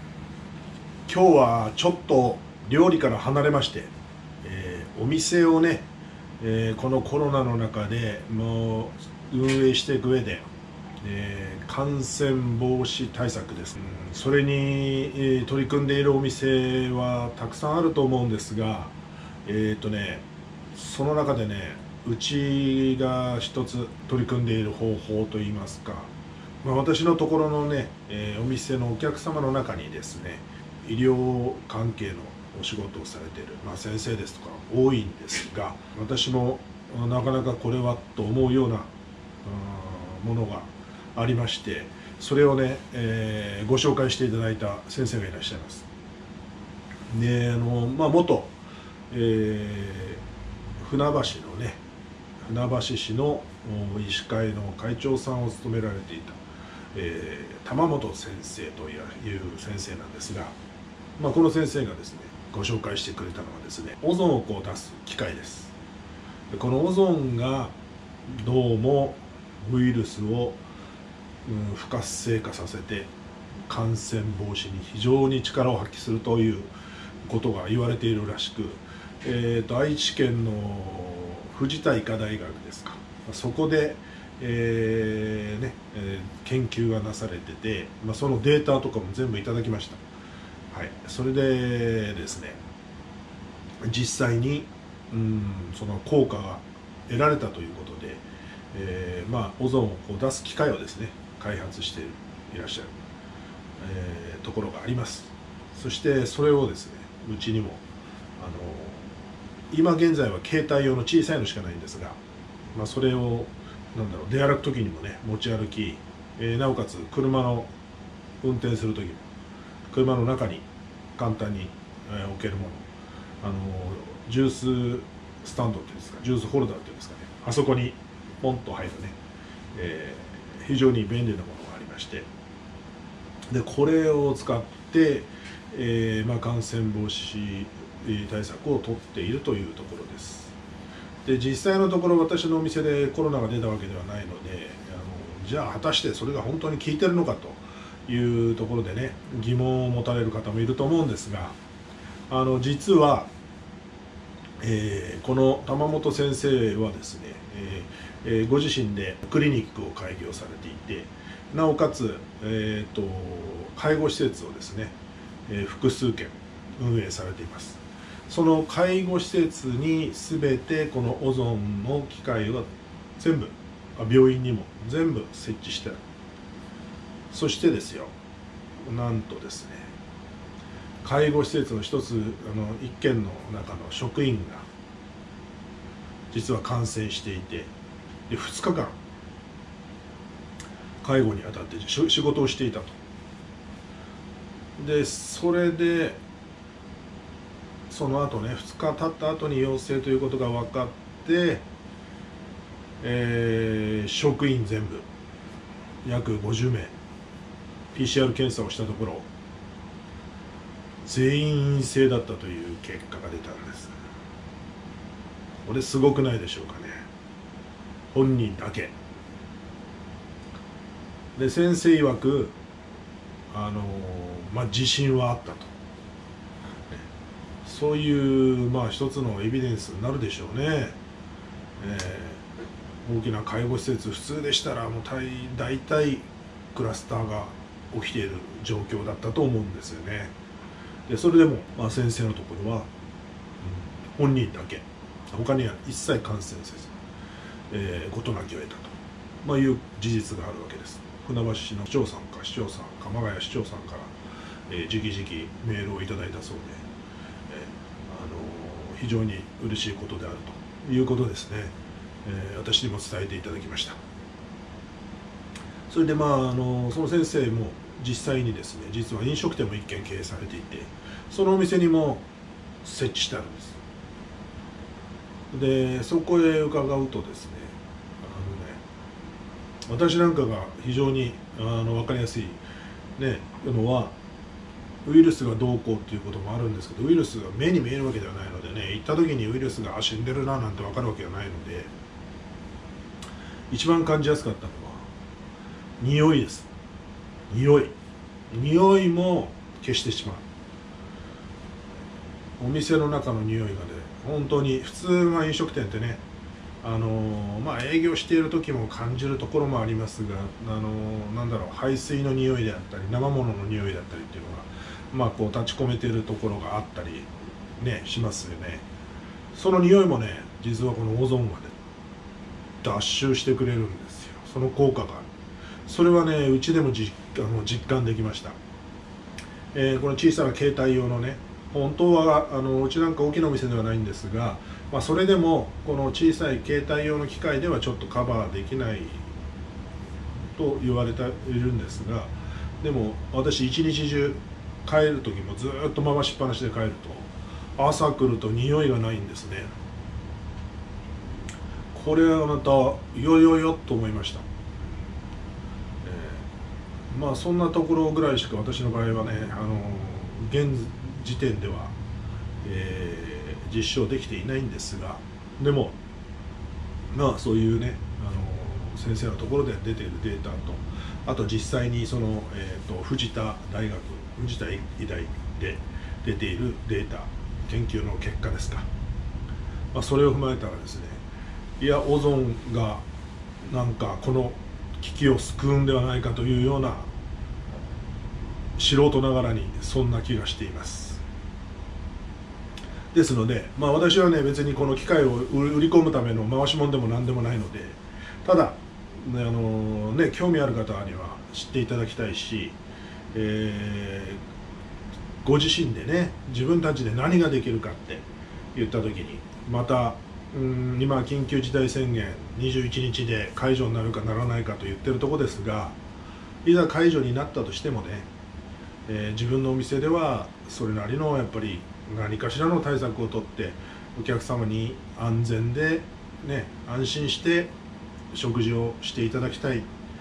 今日はちょっと料理から離れまして、えーお店をね、えーこのコロナの中でもう運営していく上で、えー感染防止対策です、うんそれに、え取り組んでいるお店はたくさんあると思うんですがえっ、とねその中でねうちが一つ取り組んでいる方法といいますか、まあ、私のところのね、えーお店のお客様の中にですね医療関係のお仕事をされてる、まあ、先生ですとか多いんですが私もなかなかこれはと思うようなものがありましてそれをね、えーご紹介していただいた先生がいらっしゃいます。であの、まあ、元、えー船橋のね船橋市の医師会の会長さんを務められていた、えー玉本先生という先生なんですが、まあ、この先生がですねご紹介してくれたのはですねオゾンをこう出す機械です。でこのオゾンがどうもウイルスを、うん不活性化させて感染防止に非常に力を発揮するということが言われているらしく、えー、と愛知県の藤田医科大学ですか。そこで、えーねえー研究がなされてて、まあ、そのデータとかも全部いただきました、はい、それでですね実際にうんその効果が得られたということで、えーまあ、オゾンをこう出す機械をですね開発していらっしゃる、えところがあります。そしてそれをですねうちにもあの今現在は携帯用の小さいのしかないんですが、まあ、それをなんだろう出歩く時にもね持ち歩き、えーなおかつ車の運転する時も車の中に簡単に、えー置けるものあのジューススタンドっていうんですかジュースホルダーっていうんですかねあそこにポンと入るね、えー非常に便利なものがありましてでこれを使って、えーまあ、感染防止対策を取っているというところです。で実際のところ私のお店でコロナが出たわけではないのであのじゃあ果たしてそれが本当に効いてるのかというところでね疑問を持たれる方もいると思うんですがあの実は、えーこの玉本先生はですね、えーご自身でクリニックを開業されていてなおかつ、えー、と介護施設をですね、え複数件運営されています。その介護施設に全てこのオゾンの機械は全部病院にも全部設置してそしてですよなんとですね介護施設の一つあの一軒の中の職員が実は感染していてで2日間介護にあたって仕事をしていたと。でそれでその後ね2日経った後に陽性ということが分かって、えー職員全部約50名 PCR 検査をしたところ全員陰性だったという結果が出たんです。これすごくないでしょうかね。本人だけ。で先生曰くあのまあ自信はあったと。そういうまあ一つのエビデンスになるでしょうね、えー大きな介護施設普通でしたらもう大大体クラスターが起きている状況だったと思うんですよね。でそれでも、まあ、先生のところは、うん本人だけ他には一切感染せず、えー事なきを得たと、まあ、いう事実があるわけです。船橋市の市長さんか市長さん鎌ヶ谷市長さんから、えー、直々メールをいただいたそうで、非常に嬉しいことであるということですね、えー私にも伝えていただきました。それでまああのその先生も実際にですね実は飲食店も一軒経営されていてそのお店にも設置してあるんです。でそこへ伺うとですねあのね私なんかが非常にあの分かりやすい、ね、のはウイルスがどうこうっていうこともあるんですけどウイルスが目に見えるわけではないのでね行った時にウイルスが死んでるななんて分かるわけがないので一番感じやすかったのは匂いです。匂い。匂いも消してしまう。お店の中の匂いがね本当に普通は飲食店ってねあのまあ、営業している時も感じるところもありますが、あのなんだろう排水の匂いであったり生物の匂いだったりっていうのが、まあ、こう立ち込めているところがあったり、ね、しますよね。その匂いもね実はこのオゾンがね脱臭してくれるんですよ。その効果がそれはねうちでも実あの実感できました、えー、この小さな携帯用のね本当はあのうちなんか大きなお店ではないんですがまあ、それでもこの小さい携帯用の機械ではちょっとカバーできないと言われているんですがでも私一日中帰る時もずっと回しっぱなしで帰ると朝来ると匂いがないんですね。これはまたよよよと思いました、まあそんなところぐらいしか私の場合はねあの現時点では、えー実証できていないんですがでもまあそういうねあの先生のところで出ているデータとあと実際にその、えーと、藤田大学藤田医大で出ているデータ研究の結果ですか、まあ、それを踏まえたらですねいやオゾンがなんかこの危機を救うんではないかというような素人ながらにそんな気がしています。ですので、まあ、私はね別にこの機械を売り込むための回し物でも何でもないのでただ、ねあのね、興味ある方には知っていただきたいし、えー、ご自身でね自分たちで何ができるかって言った時にまたうん今緊急事態宣言21日で解除になるかならないかと言ってるとこですがいざ解除になったとしてもね、えー、自分のお店ではそれなりのやっぱり何かしらの対策をとってお客様に安全で、ね、安心して食事をしていただきたい